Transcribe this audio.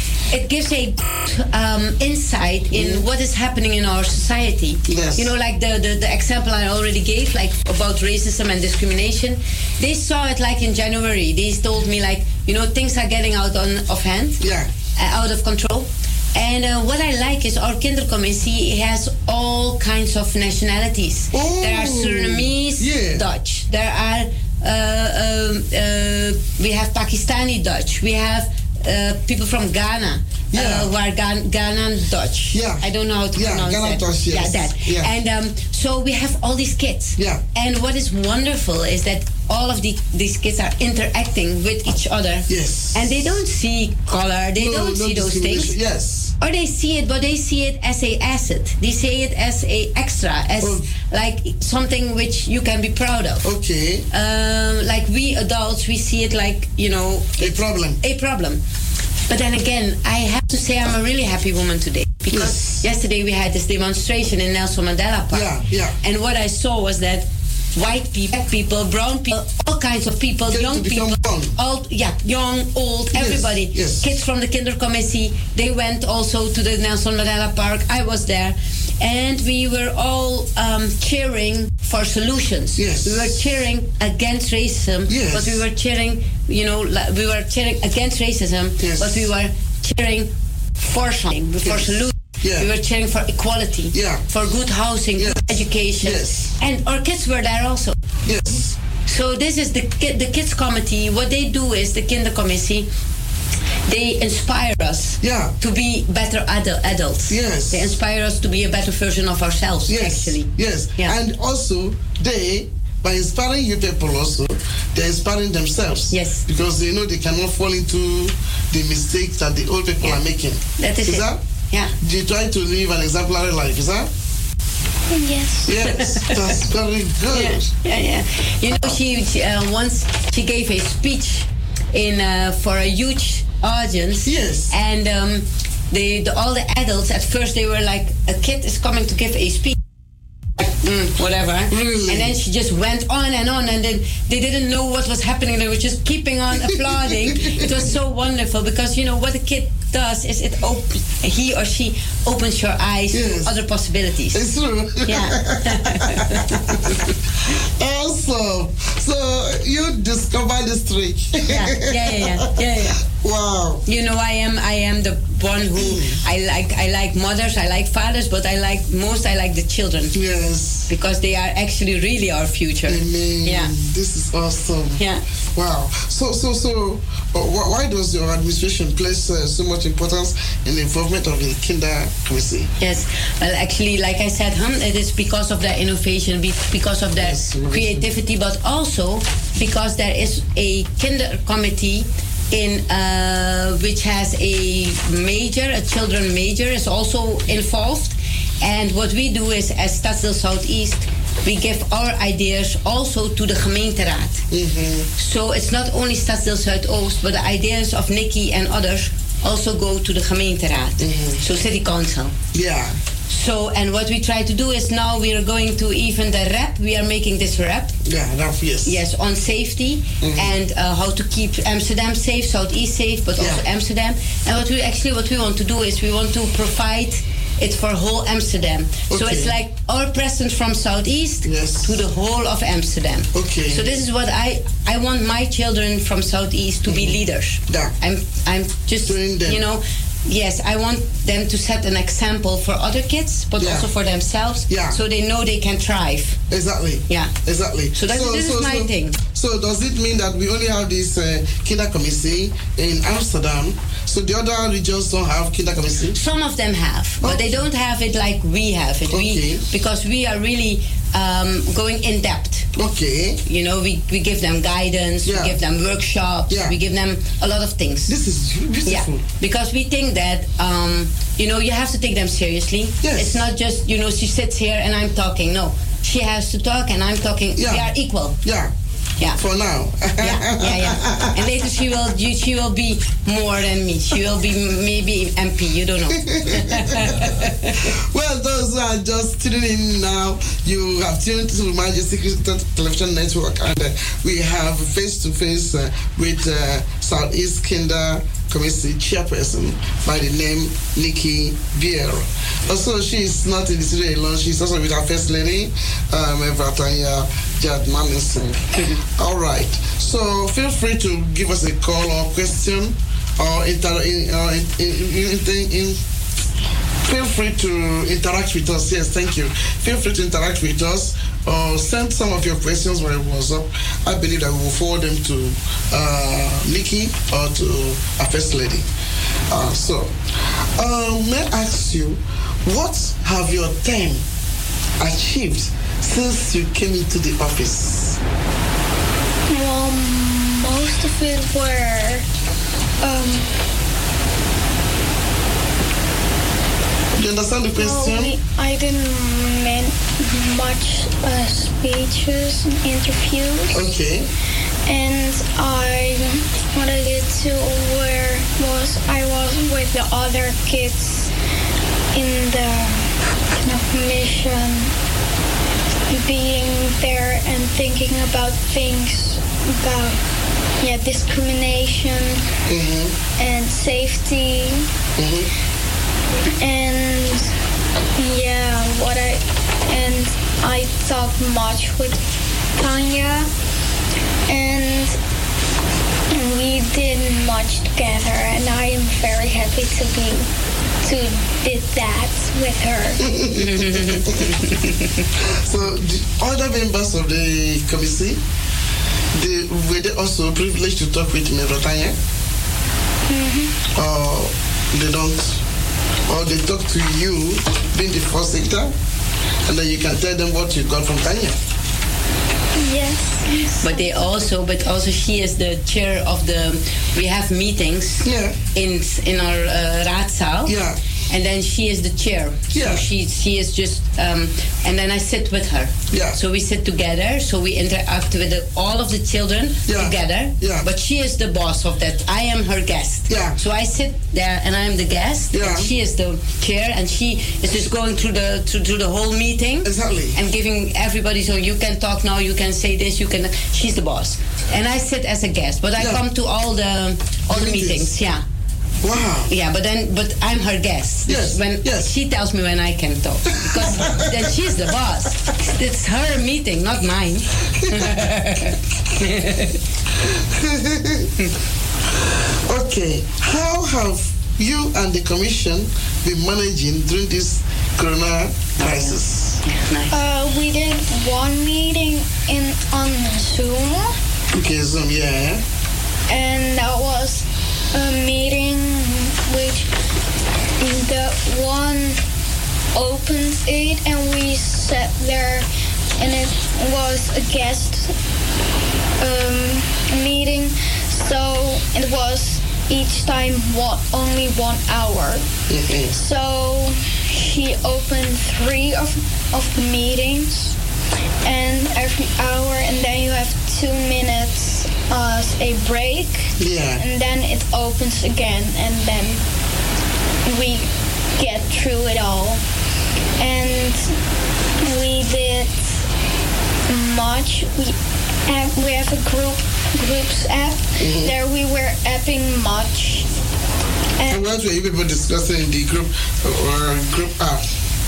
it gives a um, insight in what is happening in our society. Yes. You know, like the, the, the example I already gave, like about racism and discrimination. They saw it like in January. They told me like, you know, things are getting out on, of hand Yeah. uh, out of control. And uh, what I like is our Kindercommissie has all kinds of nationalities. Oh, there are Surinamese yeah. Dutch. There are uh, um, uh, we have Pakistani Dutch. We have uh, people from Ghana. Yeah. Uh, who are Ghan- Ghanaian Dutch. Yeah. I don't know how to Yeah, pronounce Ghana that. Dutch, yes. Yeah, that. Yeah. And um, so we have all these kids. Yeah. And what is wonderful is that all of the, these kids are interacting with each other. Yes. And they don't see color, they No, don't see those things. Yes. Or they see it, but they see it as a asset. They see it as a extra, as Oh. like something which you can be proud of. Okay. Um, like we adults, we see it like you know A problem. a problem. But then again, I have to say I'm a really happy woman today because Yes. yesterday we had this demonstration in Nelson Mandela Park. Yeah, yeah. And what I saw was that white people, black people, brown people, all kinds of people, Get young people, one. all yeah, young, old, everybody. yes. Kids from the Kindercommissie, they went also to the Nelson Mandela Park. I was there, and we were all um, cheering for solutions. Yes. We were cheering against racism, Yes. but we were cheering, you know, we were cheering against racism, Yes. but we were cheering for something, for Yes. solutions. Yeah. We were cheering for equality, Yeah. for good housing, Yes. good education, Yes. and our kids were there also. Yes. So this is the the kids committee. What they do is the Kindercommissie. They inspire us Yeah. to be better adu- adults. Yes. They inspire us to be a better version of ourselves. Yes. Actually. Yes. Yeah. And also, they, by inspiring you people also, they're inspiring themselves. Yes. Because they know they cannot fall into the mistakes that the old people are making. That is, it. that? Yeah. They try to live an exemplary life, is that? Yes. Yes. That's very good. Yeah, yeah, yeah. You know, she, she uh, once she gave a speech in uh, for a huge audience. Yes. And um, the, the all the adults at first they were like, a kid is coming to give a speech. Like, mm, whatever. Really? And then she just went on and on, and then they didn't know what was happening. They were just keeping on applauding. it was so wonderful because you know what a kid does is it op- he or she opens your eyes Yes. to other possibilities. It's true. yeah. awesome. So you discover this trick. yeah, yeah, yeah, yeah, yeah, yeah. Wow. You know, I am I am the one who I like I like mothers, I like fathers, but I like most I like the children. Yes. Because they are actually really our future. Yeah. This is awesome. Yeah. Wow. So so so uh, why does your administration place uh, so much importance in the involvement of the kinder committee? Yes. Well, actually, like I said, huh, it is because of their innovation, because of their creativity, but also because there is a kinder committee in uh, which has a major, a children major, is also involved. And what we do is, as Stadsdeel Southeast, we give our ideas also to the gemeenteraad. So it's not only Stadsdeel Zuidoost, but the ideas of Nikki and others also go to the gemeenteraad. So city council. Yeah. So, and what we try to do is now we are going to even the rap, we are making this rap. Yeah, that, yes. Yes, on safety and uh, how to keep Amsterdam safe, Southeast safe, but also Amsterdam. And what we actually, what we want to do is we want to provide it for whole Amsterdam. So it's like our presence from Southeast to the whole of Amsterdam. Okay. So this is what I, I want my children from Southeast to be leaders. Yeah. I'm, I'm just, you know, yes, I want them to set an example for other kids, but Yeah. also for themselves, Yeah. so they know they can thrive. Exactly. Yeah. Exactly. So that- this is my thing. So does it mean that we only have this uh, kinder committee in Amsterdam? So the other regions don't have kinder committee? Some of them have, but they don't have it like we have it. We because we are really um, going in depth. Okay. You know, we, we give them guidance, Yeah. we give them workshops, Yeah. we give them a lot of things. This is beautiful. Yeah, because we think that um, you know you have to take them seriously. Yes. It's not just you know she sits here and I'm talking. No, she has to talk and I'm talking. Yeah. We are equal. Yeah. Yeah. For now. yeah, yeah, yeah. And later she will you, she will be more than me. She will be maybe MP. You don't know. well, those who are just tuning in now, you have tuned to Majesty Christian Television Network, and uh, we have face to face with uh, Southeast Kinder Committee chairperson by the name Nikki Bier. Also, she is not in the studio alone, she's also with our first lady, um, Evratanya Jadnanansing. All right, so feel free to give us a call or question or inter- in, uh, in, in feel free to interact with us. Yes, thank you. Feel free to interact with us or send some of your questions via WhatsApp. I believe that we will forward them to uh, Nikki or to our First Lady. Uh, so, uh, may I ask you, what have your team achieved since you came into the office? Well, most of it were um, You understand the question? we- I didn't make much uh, speeches and interviews. Okay. And I, wanted I did too was I was with the other kids in the kind of mission, being there and thinking about things about yeah discrimination and safety and yeah what I and I talked much with Tanya and we did much together and I am very happy to be to did that with her. so the other members of the committee, they were they also privileged to talk with Mevratanya? Mm-hmm. Or they don't? Or they talk to you, being the first sector, and then you can tell them what you got from Tanya. Yes. But they also, but also she is the chair of the. We have meetings. Yeah. In in our uh, raadzaal. Yeah. And then she is the chair. Yeah. So she she is just. Um, and then I sit with her. Yeah. So we sit together. So we interact with the, all of the children Yeah. together. Yeah. But she is the boss of that. I am her guest. Yeah. So I sit there and I'm the guest. Yeah. And she is the chair and she is just going through the through, through the whole meeting. Exactly. And giving everybody so you can talk now, you can say this, you can. She's the boss, and I sit as a guest, but I Yeah. come to all the all the meetings. Yeah. Wow. Yeah, but then, but I'm her guest. Yes, When she tells me when I can talk, because then she's the boss. It's her meeting, not mine. Okay, how have you and the commission been managing during this corona crisis? Uh, we did one meeting in on Zoom, Okay, Zoom, yeah. and that was a meeting which the one opened it, and we sat there, and it was a guest um, meeting, so it was each time one, only one hour. So she opened three of, of the meetings and every hour and then you have two minutes as a break Yeah. and then it opens again and then we get through it all and we did much we have, we have a group groups app there we were apping much And what were you people discussing in the group or group app?